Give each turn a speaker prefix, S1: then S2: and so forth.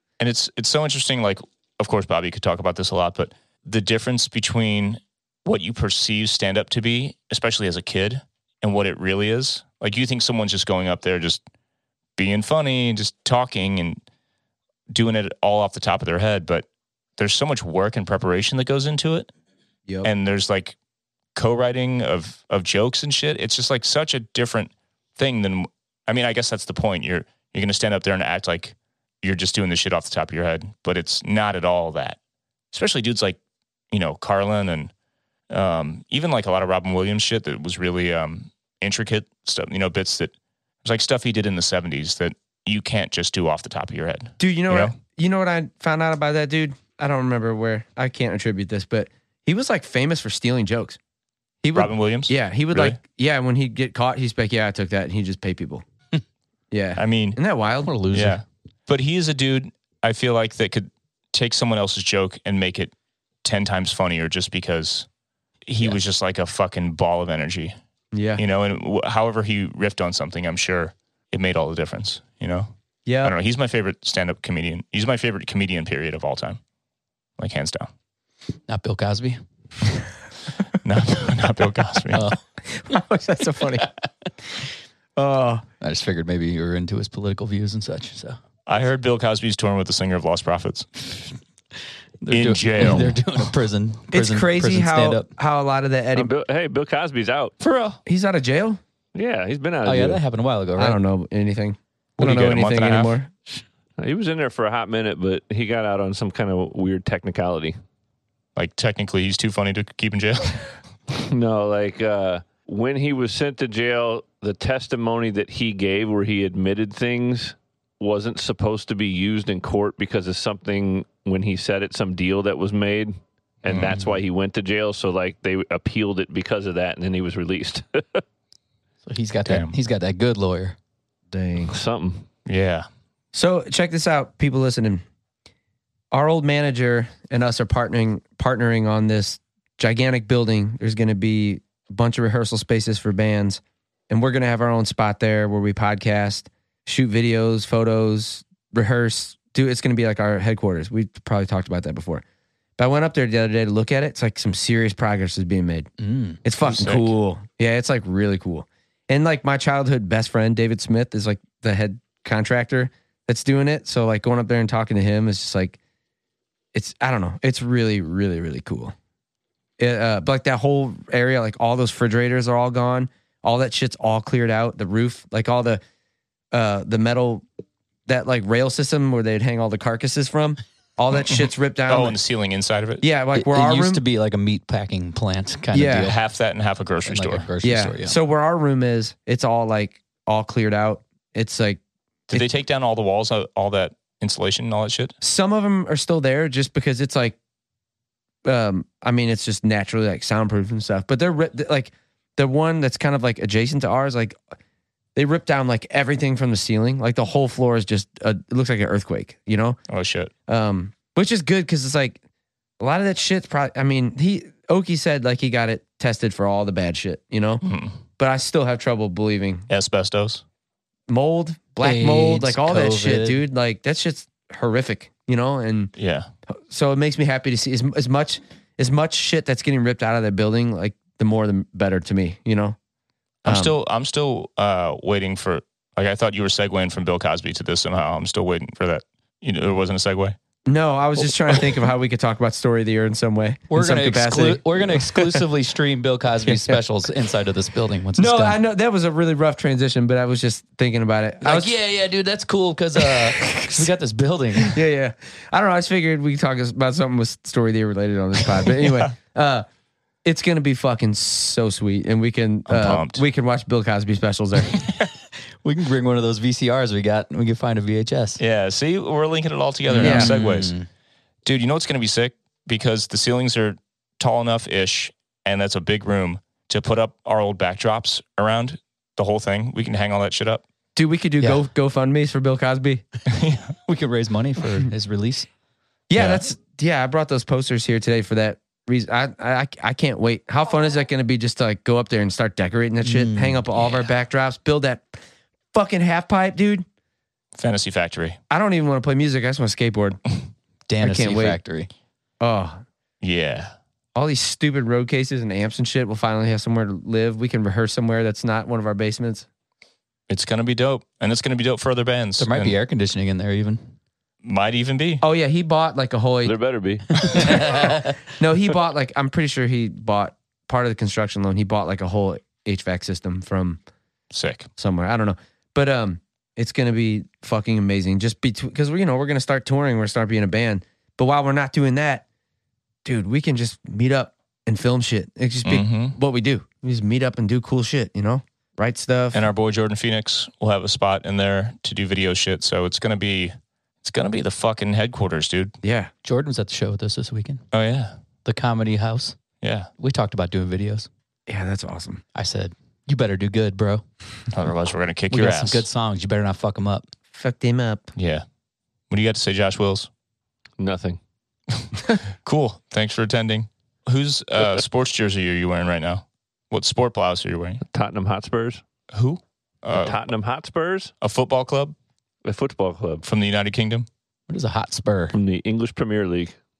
S1: And it's it's so interesting. Like, of course, Bobby could talk about this a lot, but the difference between what you perceive stand up to be, especially as a kid, and what it really is. Like, you think someone's just going up there, just being funny, just talking and doing it all off the top of their head, but there's so much work and preparation that goes into it.
S2: Yep.
S1: And there's like co-writing of of jokes and shit. It's just like such a different thing than I mean, I guess that's the point. You're you're going to stand up there and act like you're just doing this shit off the top of your head, but it's not at all that. Especially dudes like, you know, Carlin and um, even like a lot of Robin Williams shit that was really um, intricate stuff, you know, bits that it's like stuff he did in the 70s that you can't just do off the top of your head.
S2: Dude, you know
S1: You
S2: what?
S1: know?
S2: You know what I found out about that dude? I don't remember where. I can't attribute this, but he was like famous for stealing jokes. He would,
S1: Robin Williams?
S2: yeah, he would
S1: Really?
S2: like, yeah. When he'd get caught, he'd be like, "Yeah, I took that," and he'd just pay people. yeah,
S1: I mean,
S2: isn't that wild?
S3: What a loser.
S1: Hmm. Yeah. But he is a dude I feel like that could take someone else's joke and make it 10 times funnier just because he was just like a fucking ball of energy,
S2: Yeah,
S1: you know? And w- however he riffed on something, I'm sure it made all the difference, you know? I
S2: yeah.
S1: don't know. He's my favorite stand up comedian. He's my favorite comedian, period, of all time. Like, hands down.
S3: Not Bill Cosby.
S1: Not, not Bill Cosby.
S3: Oh.
S2: That's so funny. Oh,
S3: I just figured maybe you were into his political views and such. So
S1: I heard Bill Cosby's touring with the singer of Lost Prophets.
S3: they're
S1: In
S3: doing,
S1: jail.
S3: They're doing a prison.
S2: it's
S3: prison-
S2: crazy
S3: prison
S2: how
S3: stand-up.
S2: how a lot of the Eddie.
S4: Uh, Bill, hey, Bill Cosby's out.
S3: For real?
S2: he's out of jail.
S4: Yeah, he's been out. Of
S3: Oh yeah,
S4: jail.
S3: that happened a while ago, right?
S2: I don't know anything.
S1: What
S2: I
S1: do
S2: don't
S1: you
S2: know
S1: get, a month
S2: anything
S1: and a half?
S2: anymore.
S4: he was in there for a hot minute, but he got out on some kind of weird technicality.
S1: Like, technically, he's too funny to keep in jail.
S4: No, like uh, when he was sent to jail, the testimony that he gave, where he admitted things, wasn't supposed to be used in court because of something when he said it, some deal that was made, and that's why he went to jail. So like they appealed it because of that, and then he was released.
S3: So he's got
S1: Damn.
S3: that. He's got that good lawyer.
S2: Dang.
S4: Something.
S1: yeah.
S2: So check this out, people listening. Our old manager and us are partnering partnering on this gigantic building. There's going to be a bunch of rehearsal spaces for bands, and we're going to have our own spot there where we podcast, shoot videos, photos, rehearse. Do it's going to be like our headquarters. We probably talked about that before. But I went up there the other day to look at it. It's like some serious progress is being made.
S3: Mm.
S2: It's fucking
S1: sick.
S2: cool. Yeah, it's like really cool. And like my childhood best friend David Smith is like the head contractor that's doing it. So like going up there and talking to him is just like it's I don't know. It's really really really cool. It, uh, but like that whole area, like all those refrigerators are all gone. All that shit's all cleared out. The roof, like all the uh the metal that like rail system where they'd hang all the carcasses from, all that shit's ripped down.
S1: Oh, and the ceiling inside of it?
S2: yeah, like
S3: it,
S2: where
S3: it
S2: our
S3: used
S2: room
S3: to be like a meat packing plant kind
S2: Yeah.
S3: of deal.
S1: Half that and half a grocery
S3: Like
S1: store.
S3: a grocery store. Yeah.
S2: So where our room is, it's all like all cleared out. It's like
S1: Did they take down all the walls, all all that insulation, and all that shit?
S2: some of them are still there just because it's like, um, I mean, it's just naturally like soundproof and stuff. But they're ri- th- like the one that's kind of like adjacent to ours, like they ripped down like everything from the ceiling. Like the whole floor is just a, it looks like an earthquake, you know?
S1: Oh shit!
S2: um, which is good because it's like a lot of that shit's probably. I mean, he Oki said like he got it tested for all the bad shit, you know.
S1: Mhm.
S2: But I still have trouble believing
S1: Asbestos.
S2: mold, black mold,
S3: AIDS,
S2: like all that shit,
S3: COVID.
S2: dude. Like that shit's horrific, you know. And
S1: Yeah,
S2: so it makes me happy to see as, as much as much shit that's getting ripped out of that building. Like the more the better to me, you know.
S1: I'm
S2: Um,
S1: still, I'm still uh, waiting for. Like I thought you were segueing from Bill Cosby to this somehow. I'm still waiting for that. You know, it wasn't a segue.
S2: No, I was just trying to think of how we could talk about story of the year in some way.
S3: We're
S2: in some
S3: gonna exclu- we're gonna exclusively stream Bill Cosby's specials inside of this building once it's
S2: No,
S3: done.
S2: I know that was a really rough transition, but I was just thinking about it. I
S3: Like,
S2: was,
S3: yeah, yeah, dude, that's cool because uh, 'cause we got this building.
S2: yeah, yeah. I don't know. I just figured we could talk about something with story there related on this pod. But anyway, uh, it's gonna be fucking so sweet, and we can
S1: I'm
S2: uh,
S1: pumped.
S2: we can watch Bill Cosby specials there.
S3: We can bring one of those VCRs we got. and We can find a VHS.
S1: Yeah, see, we're linking it all together now.
S2: Yeah.
S1: Segues, dude. You know what's gonna be sick because the ceilings are tall enough ish, and that's a big room to put up our old backdrops around the whole thing. We can hang all that shit up.
S2: Dude, we could do
S3: Yeah.
S2: go GoFundmes for Bill Cosby.
S3: We could raise money for his release.
S2: Yeah,
S1: Yeah.
S2: that's yeah. I brought those posters here today for that reason. I I I can't wait. How fun is that going to be? Just to like go up there and start decorating that shit,
S3: Mm,
S2: hang up all of our backdrops, build that fucking half pipe, dude.
S1: Fantasy Factory.
S2: I don't even want to play music. I just want to skateboard.
S3: Danacy
S2: can't wait.
S3: Factory.
S2: Oh,
S1: Yeah,
S2: all these stupid road cases and amps and shit. We'll finally have somewhere to live. We can rehearse somewhere that's not one of our basements.
S1: it's gonna be dope, and it's gonna be dope for other bands.
S3: There might
S1: and
S3: be air conditioning in there even.
S1: might even be.
S2: Oh yeah, he bought like a whole.
S4: There better be.
S2: No, he bought like I'm pretty sure he bought part of the construction loan. He bought like a whole HVAC system from
S1: Sick.
S2: somewhere. I don't know. But um It's gonna be fucking amazing. Just between because we you know we're gonna start touring, we're gonna start being a band. But while we're not doing that, dude, we can just meet up and film shit. It just be
S1: Mhm.
S2: what we do. We just meet up and do cool shit. You know, write stuff.
S1: and our boy Jordan Phoenix will have a spot in there to do video shit. So it's gonna be it's gonna be the fucking headquarters, dude.
S2: yeah,
S3: Jordan was at the show with us this weekend,
S1: Oh yeah,
S3: the comedy house.
S1: yeah.
S3: We talked about doing videos.
S2: yeah, that's awesome.
S3: I said, "You better do good, bro.
S1: Otherwise, we're gonna kick
S3: We
S1: your
S3: got
S1: ass.
S3: some good songs. You better not fuck them up."
S2: Fuck them up.
S1: yeah. What do you got to say, Josh Wills?
S4: Nothing.
S1: Cool. Thanks for attending. Whose uh, sports jersey are you wearing right now? What sport blouse are you wearing?
S4: Tottenham Hotspurs.
S1: Who?
S4: the
S1: Uh,
S4: Tottenham Hotspurs,
S1: a football club
S4: a football club
S1: from the United Kingdom.
S3: What is a hot spur?
S4: from the English Premier League.